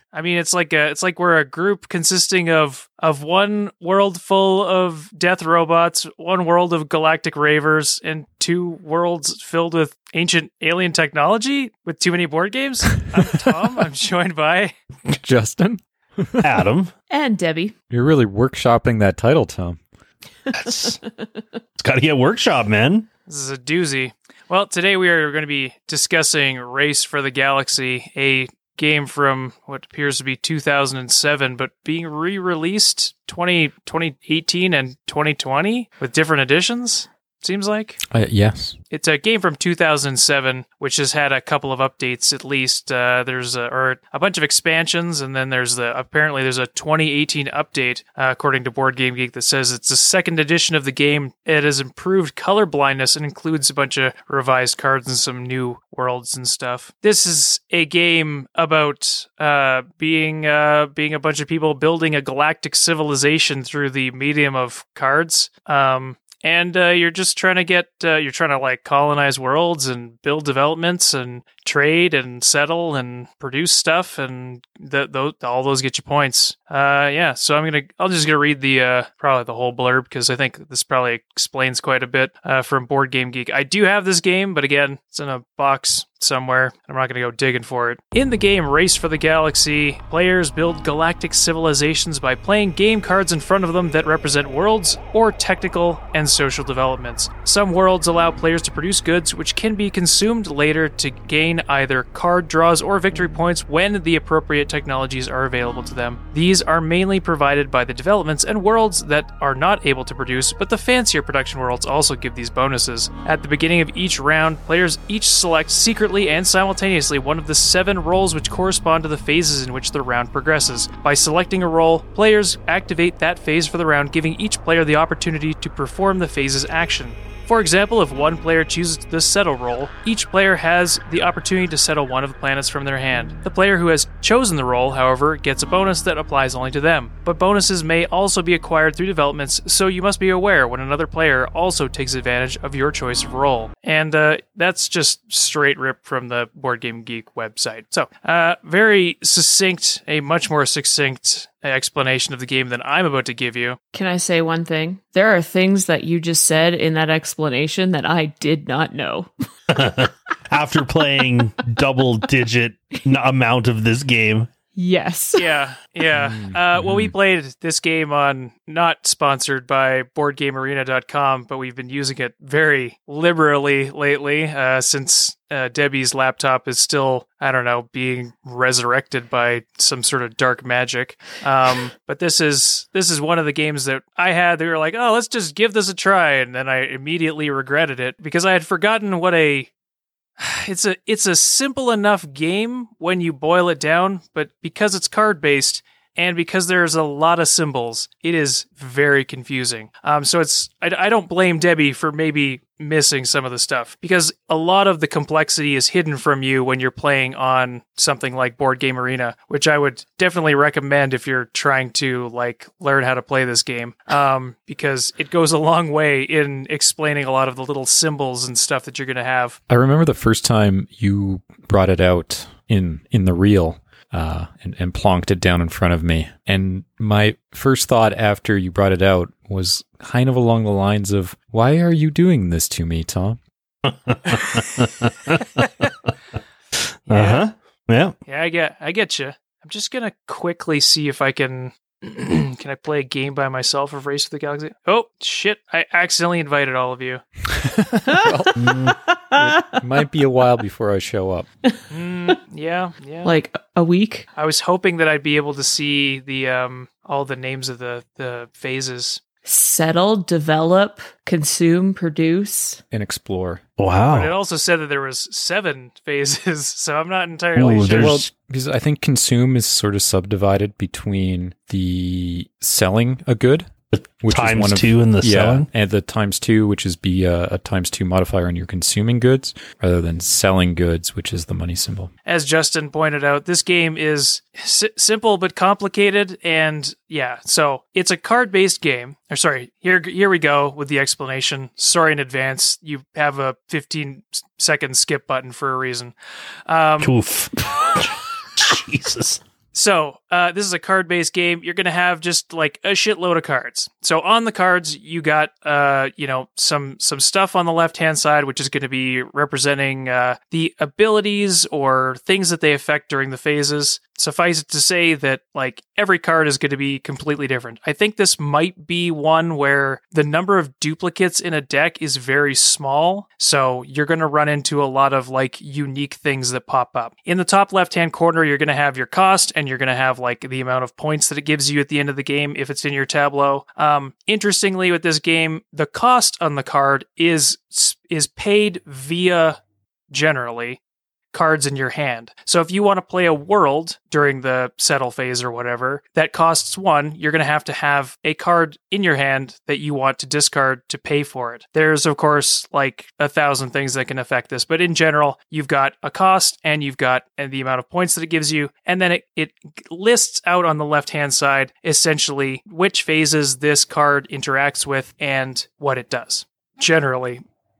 I mean, it's like a, it's like we're a group consisting of of one world full of death robots, one world of galactic ravers, and two worlds filled with ancient alien technology with too many board games. I'm Tom. I'm joined by Justin? Adam. And Debbie. You're really workshopping that title, Tom. That's, it's got to get workshop, man. this is a doozy. Well, today we are going to be discussing Race for the Galaxy, a game from what appears to be 2007, but being re-released 20, 2018 and 2020 with different editions. Seems like. Uh, yes. It's a game from 2007, which has had a couple of updates at least. Uh, there's a, or a bunch of expansions, and then there's the apparently there's a 2018 update, uh, according to Board Game Geek, that says it's the second edition of the game. It has improved color blindness and includes a bunch of revised cards and some new worlds and stuff. This is a game about uh, being uh, being a bunch of people building a galactic civilization through the medium of cards. Um, and uh, you're just trying to get uh, you're trying to like colonize worlds and build developments and trade and settle and produce stuff and th- th- all those get you points. Uh yeah so i'm gonna i'm just gonna read the uh probably the whole blurb because i think this probably explains quite a bit uh from board game geek. I do have this game but again it's in a box somewhere. I'm not going to go digging for it. In the game Race for the Galaxy, players build galactic civilizations by playing game cards in front of them that represent worlds or technical and social developments. Some worlds allow players to produce goods which can be consumed later to gain either card draws or victory points when the appropriate technologies are available to them. These are mainly provided by the developments and worlds that are not able to produce, but the fancier production worlds also give these bonuses. At the beginning of each round, players each select and simultaneously one of the seven roles which correspond to the phases in which the round progresses. By selecting a role, players activate that phase for the round, giving each player the opportunity to perform the phase's action. For example, if one player chooses the settle role, each player has the opportunity to settle one of the planets from their hand. The player who has chosen the role, however, gets a bonus that applies only to them. But bonuses may also be acquired through developments, so you must be aware when another player also takes advantage of your choice of role. And uh, that's just straight ripped from the Board Game Geek website. So, uh, very succinct, a much more succinct explanation of the game than I'm about to give you. Can I say one thing? There are things that you just said in that explanation that I did not know. After playing double digit amount of this game. Yes. yeah, yeah. Uh, well, we played this game on not sponsored by BoardGameArena.com, but we've been using it very liberally lately uh, since uh, Debbie's laptop is still, I don't know, being resurrected by some sort of dark magic. Um, but this is this is one of the games that I had. They were like, "Oh, let's just give this a try," and then I immediately regretted it because I had forgotten what a it's a it's a simple enough game when you boil it down, but because it's card based and because there's a lot of symbols, it is very confusing. Um, so it's I, I don't blame Debbie for maybe missing some of the stuff because a lot of the complexity is hidden from you when you're playing on something like Board Game Arena, which I would definitely recommend if you're trying to like learn how to play this game, um, because it goes a long way in explaining a lot of the little symbols and stuff that you're going to have. I remember the first time you brought it out in in the real uh, and, and plonked it down in front of me. And my first thought after you brought it out was kind of along the lines of, "Why are you doing this to me, Tom?" Uh huh. Yeah. Yeah, I get, I get you. I'm just gonna quickly see if I can. can I play a game by myself of Race to the Galaxy? Oh shit! I accidentally invited all of you. It might be a while before I show up. Mm, yeah, yeah. like a week. I was hoping that I'd be able to see the um all the names of the the phases. Settle, develop, consume, produce. And explore. Wow. But it also said that there was seven phases, so I'm not entirely Ooh, sure. Well, because I think consume is sort of subdivided between the selling a good which times is one of, two in the yeah, selling. and the times two, which is be a, a times two modifier on your consuming goods, rather than selling goods, which is the money symbol. As Justin pointed out, this game is si- simple but complicated, and yeah, so it's a card-based game. Or sorry, here here we go with the explanation. Sorry in advance. You have a 15 second skip button for a reason. Um, Oof. Jesus. So, uh, this is a card based game. You're going to have just like a shitload of cards. So, on the cards, you got, uh, you know, some, some stuff on the left hand side, which is going to be representing, uh, the abilities or things that they affect during the phases. Suffice it to say that, like, every card is going to be completely different. I think this might be one where the number of duplicates in a deck is very small. So, you're going to run into a lot of, like, unique things that pop up. In the top left hand corner, you're going to have your cost and you're going to have like the amount of points that it gives you at the end of the game if it's in your tableau. Um, interestingly, with this game, the cost on the card is is paid via generally cards in your hand. So if you want to play a world during the settle phase or whatever, that costs one, you're going to have to have a card in your hand that you want to discard to pay for it. There's, of course, like a thousand things that can affect this, but in general, you've got a cost and you've got and the amount of points that it gives you. And then it, it lists out on the left hand side essentially which phases this card interacts with and what it does. Generally,